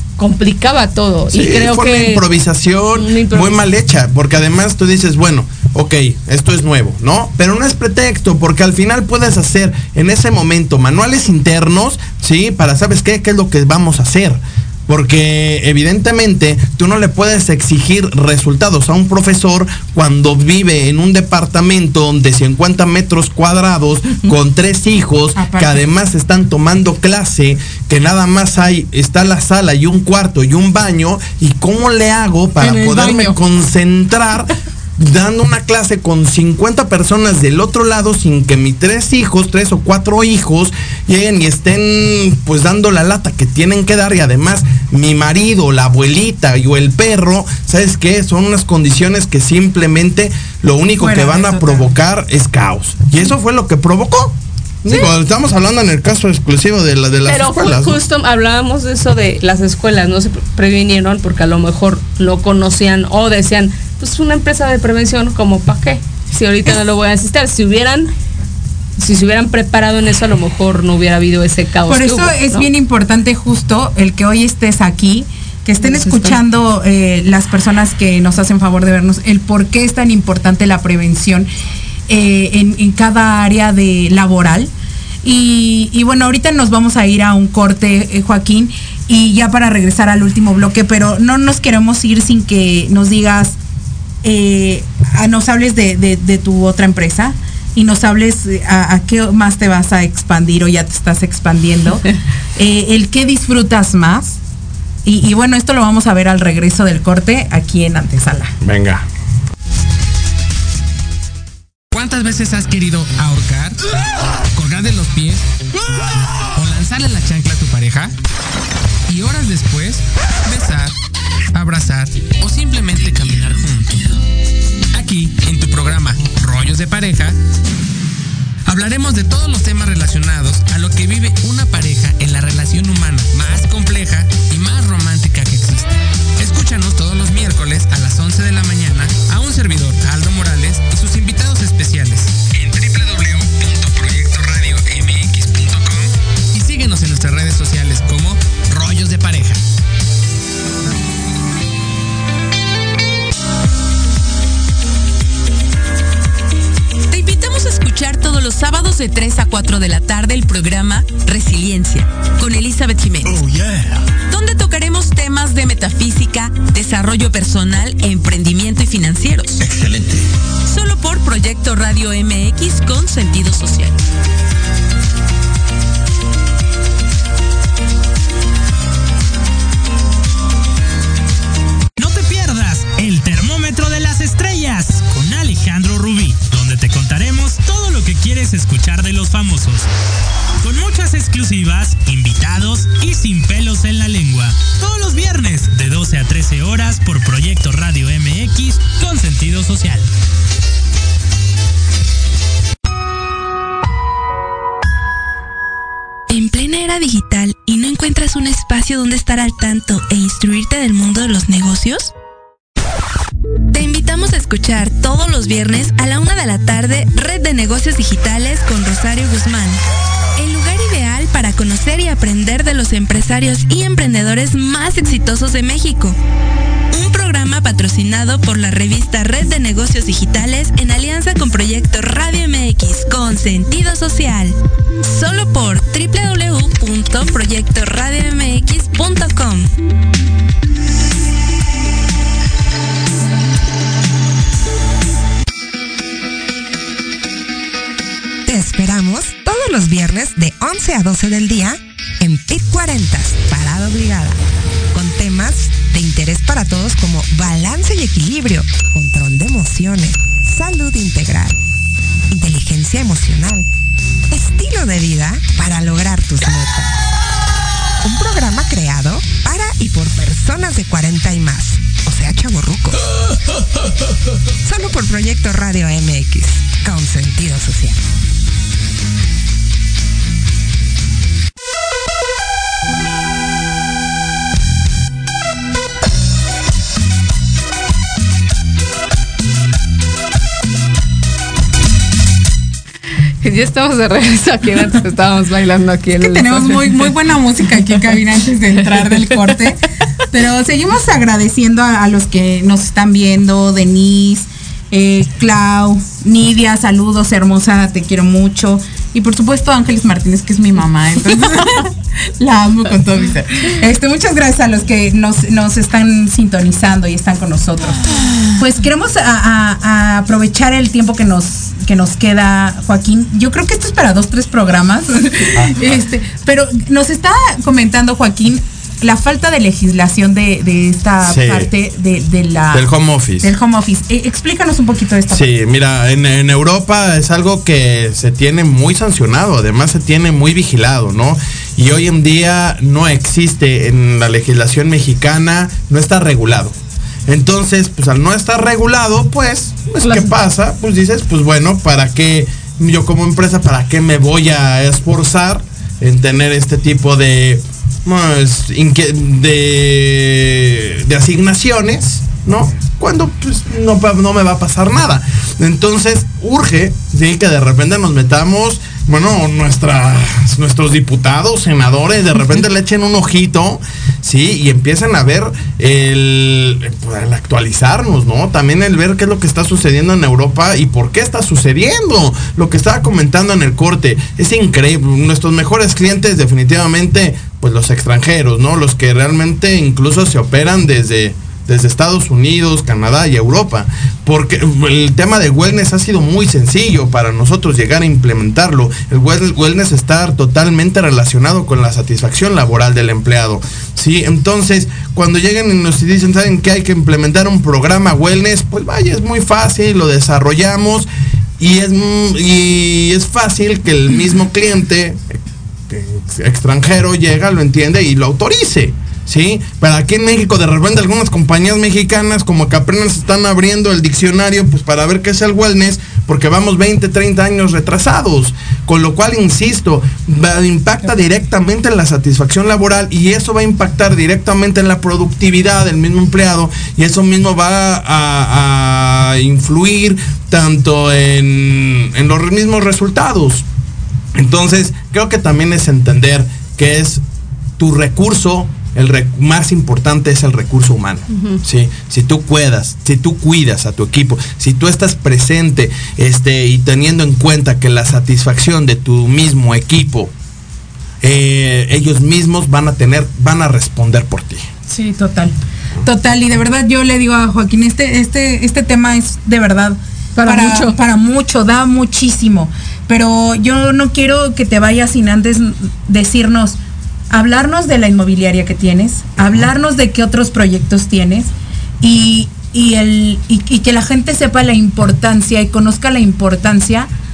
complicaba todo. y creo fue que. Una improvisación, muy mal hecha, porque además tú dices, bueno, ok, esto es nuevo, ¿no? Pero no es pretexto, porque al final puedes hacer en ese momento manuales internos, ¿sí? Para, ¿sabes qué? ¿Qué es lo que vamos a hacer? Porque evidentemente tú no le puedes exigir resultados a un profesor cuando vive en un departamento de 50 metros cuadrados con tres hijos que además están tomando clase, que nada más hay, está la sala y un cuarto y un baño. ¿Y cómo le hago para poderme concentrar dando una clase con 50 personas del otro lado sin que mis tres hijos, tres o cuatro hijos, lleguen y estén pues dando la lata que tienen que dar y además mi marido, la abuelita y o el perro, ¿sabes qué? Son unas condiciones que simplemente lo único que van a provocar es caos. Y eso fue lo que provocó. Digo, estamos hablando en el caso exclusivo de, la, de las Pero escuelas. ¿no? justo hablábamos de eso de las escuelas, no se previnieron porque a lo mejor lo conocían o decían, pues una empresa de prevención, como para qué? Si ahorita no lo voy a asistir, si hubieran si se hubieran preparado en eso, a lo mejor no hubiera habido ese caos. Por eso hubo, es ¿no? bien importante justo el que hoy estés aquí, que estén escuchando eh, las personas que nos hacen favor de vernos, el por qué es tan importante la prevención eh, en, en cada área de laboral. Y, y bueno, ahorita nos vamos a ir a un corte, eh, Joaquín, y ya para regresar al último bloque, pero no nos queremos ir sin que nos digas, eh, nos hables de, de- de tu otra empresa y nos hables eh, a, a qué más te vas a expandir o ya te estás expandiendo, eh, el qué disfrutas más. Y, y bueno, esto lo vamos a ver al regreso del corte aquí en Antesala. Venga. ¿Cuántas veces has querido ahorcar, colgar de los pies o lanzarle la chancla a tu pareja? Y horas después, besar, abrazar o simplemente caminar juntos. Programa Rollos de Pareja, hablaremos de todos los temas relacionados a lo que vive una pareja en la relación humana más compleja y más romántica que existe. Escúchanos todos los miércoles a las 11 de la mañana a un servidor, Aldo Morales, y sus invitados especiales en www.proyectoradiomx.com y síguenos en nuestras redes sociales como Rollos de Pareja. Escuchar todos los sábados de 3 a 4 de la tarde el programa Resiliencia con Elizabeth Jiménez. Donde tocaremos temas de metafísica, desarrollo personal, emprendimiento y financieros. Excelente. Solo por Proyecto Radio MX con sentido social. Exclusivas, invitados y sin pelos en la lengua. Todos los viernes de 12 a 13 horas por Proyecto Radio MX con sentido social. En plena era digital y no encuentras un espacio donde estar al tanto e instruirte del mundo de los negocios? Te invitamos a escuchar todos los viernes a la una de la tarde Red de Negocios Digitales con Rosario Guzmán. El lugar ideal para conocer y aprender de los empresarios y emprendedores más exitosos de México. Un programa patrocinado por la revista Red de Negocios Digitales en alianza con Proyecto Radio MX con sentido social. Solo por www.proyectoradiomx.com. Te esperamos todos los viernes de 11 a 12 del día en PIT 40, Parada Obligada, con temas de interés para todos como balance y equilibrio, control de emociones, salud integral, inteligencia emocional, estilo de vida para lograr tus metas. Un programa creado para y por personas de 40 y más, o sea, chavorrucos. Solo por Proyecto Radio MX, con sentido social. Ya estamos de regreso aquí, antes estábamos bailando aquí. en que tenemos muy, muy buena música aquí en cabina antes de entrar del corte. Pero seguimos agradeciendo a, a los que nos están viendo, Denise, eh, Clau, Nidia, saludos, hermosa, te quiero mucho. Y por supuesto Ángeles Martínez, que es mi mamá, entonces la amo con todo mi ser. Este, muchas gracias a los que nos, nos están sintonizando y están con nosotros. Pues queremos a- a- a aprovechar el tiempo que nos, que nos queda, Joaquín. Yo creo que esto es para dos, tres programas. este, pero nos está comentando Joaquín la falta de legislación de, de esta Sí. parte de, de la Del home office. del home office. Eh, explícanos un poquito esta Sí, mira, en, en Europa es algo que se tiene muy sancionado, además se tiene muy vigilado, ¿no? Y hoy en día no existe en la legislación mexicana, no está regulado. Entonces, pues al no estar regulado, pues, pues ¿qué pasa? Pues dices, pues bueno, ¿para qué yo como empresa, ¿para qué me voy a esforzar en tener este tipo de, pues, de, de asignaciones? ¿No? Cuando pues, no, no me va a pasar nada. Entonces, urge, ¿sí? Que de repente nos metamos bueno, nuestras, nuestros diputados, senadores, de repente le echen un ojito, ¿sí? Y empiezan a ver el, pues, el, actualizarnos, ¿no? También el ver qué es lo que está sucediendo en Europa y por qué está sucediendo. Lo que estaba comentando en el corte, es increíble. Nuestros mejores clientes definitivamente, pues los extranjeros, ¿no? Los que realmente incluso se operan desde desde Estados Unidos, Canadá y Europa, porque el tema de wellness ha sido muy sencillo para nosotros llegar a implementarlo. El wellness está totalmente relacionado con la satisfacción laboral del empleado. ¿sí? Entonces, cuando llegan y nos dicen, ¿saben que hay que implementar un programa wellness? Pues vaya, es muy fácil, lo desarrollamos y es, y es fácil que el mismo cliente extranjero llega, lo entiende y lo autorice. ¿Sí? Pero aquí en México de repente algunas compañías mexicanas como que apenas están abriendo el diccionario pues para ver qué es el wellness porque vamos 20, 30 años retrasados. Con lo cual, insisto, impacta directamente en la satisfacción laboral y eso va a impactar directamente en la productividad del mismo empleado y eso mismo va a, influir tanto en, en los mismos resultados. Entonces, creo que también es entender que es tu recurso el más importante es el recurso humano. ¿sí? Si tú cuidas, si tú cuidas a tu equipo, si tú estás presente este, y teniendo en cuenta que la satisfacción de tu mismo equipo, eh, ellos mismos van a tener, van a responder por ti. Sí, total. Total, y de verdad yo le digo a Joaquín, este, este, este tema es de verdad para, mucho. Para mucho, da muchísimo. Pero yo no quiero que te vayas sin antes decirnos, hablarnos de la inmobiliaria que tienes, hablarnos de qué otros proyectos tienes y, el, y, que la gente sepa la importancia y conozca la importancia